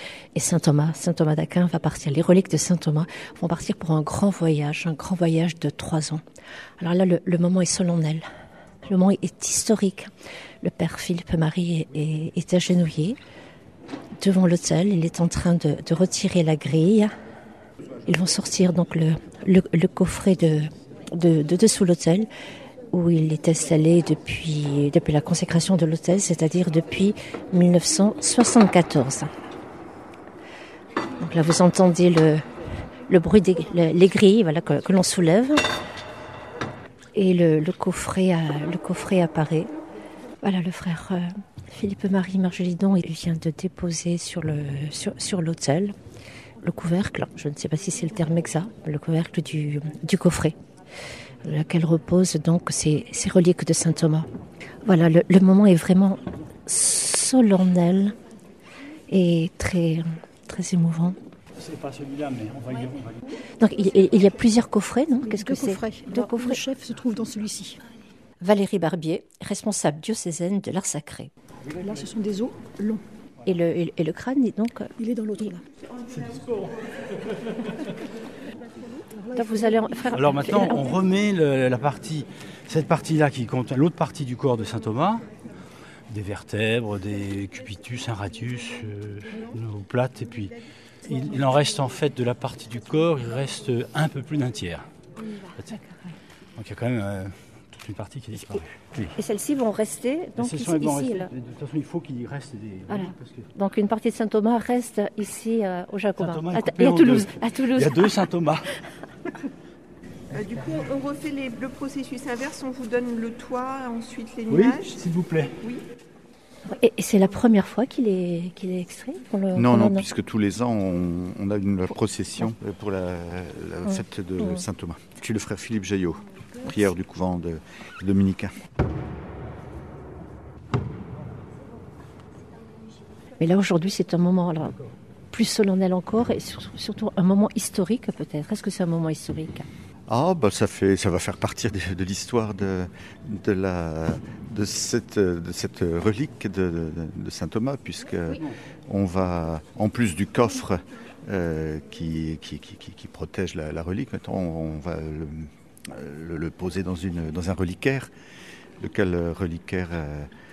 Et saint Thomas, saint Thomas d'Aquin va partir. Les reliques de saint Thomas vont partir pour un grand voyage, un grand voyage de trois ans. Alors là, le, moment est solennel. Le moment est historique. Le père Philippe Marie est, agenouillé devant l'hôtel. Il est en train de, retirer la grille. Ils vont sortir donc le, coffret de, de, de dessous l'hôtel où il est installé depuis, la consécration de l'hôtel, c'est-à-dire depuis 1974. Donc là, vous entendez le, bruit des les grilles voilà, que, l'on soulève. Et le, coffret, coffret apparaît. Voilà, le frère euh, Philippe-Marie Margelidon vient de déposer sur l'autel le couvercle, je ne sais pas si c'est le terme exact, le couvercle du, du coffret, lequel repose donc ces, ces reliques de saint Thomas. Voilà, le, moment est vraiment solennel et très, très émouvant. C'est pas celui-là, mais on va y, Donc il, y a plusieurs coffrets, non? Qu'est-ce que c'est? Deux coffrets. Le chef se trouve dans celui-ci. Valérie Barbier, responsable diocésaine de l'art sacré. Là, ce sont des os longs. Et le, et le crâne, donc euh, Il est dans l'autre là. vous allez Alors maintenant, on remet la partie, cette partie-là qui contient l'autre partie du corps de saint Thomas, des vertèbres, des cubitus, un radius, euh, nos plates, et puis il, il, en reste en fait de la partie du corps, il reste un peu plus d'un tiers. Donc il y a quand même euh, une partie qui est disparue. Et celles-ci vont rester donc ici, De toute façon, il faut qu'il reste des. Donc une partie de Saint Thomas reste ici euh, au Jacobin. et à Toulouse. à Toulouse. Il y a deux Saint Thomas. Euh, du coup, on refait le processus inverse. On vous donne le toit, ensuite les nuages. Oui, s'il vous plaît. Oui. Et, c'est la première fois qu'il est, qu'il est extrait le, Non, non, puisque tous les ans, on, a une procession pour la, fête de Saint Thomas. Je suis le frère Philippe Jaillot prière du couvent de, dominicain. Mais là aujourd'hui c'est un moment plus solennel encore et surtout un moment historique peut-être. Est-ce que c'est un moment historique? Ah, bah ça, fait, ça va faire partie de, l'histoire de, de, la, de, cette, de cette relique de, saint Thomas, puisque on va, en plus du coffre euh, qui, qui, qui, protège la, relique, on, va euh, le, poser dans, une, dans un reliquaire, lequel euh, reliquaire euh,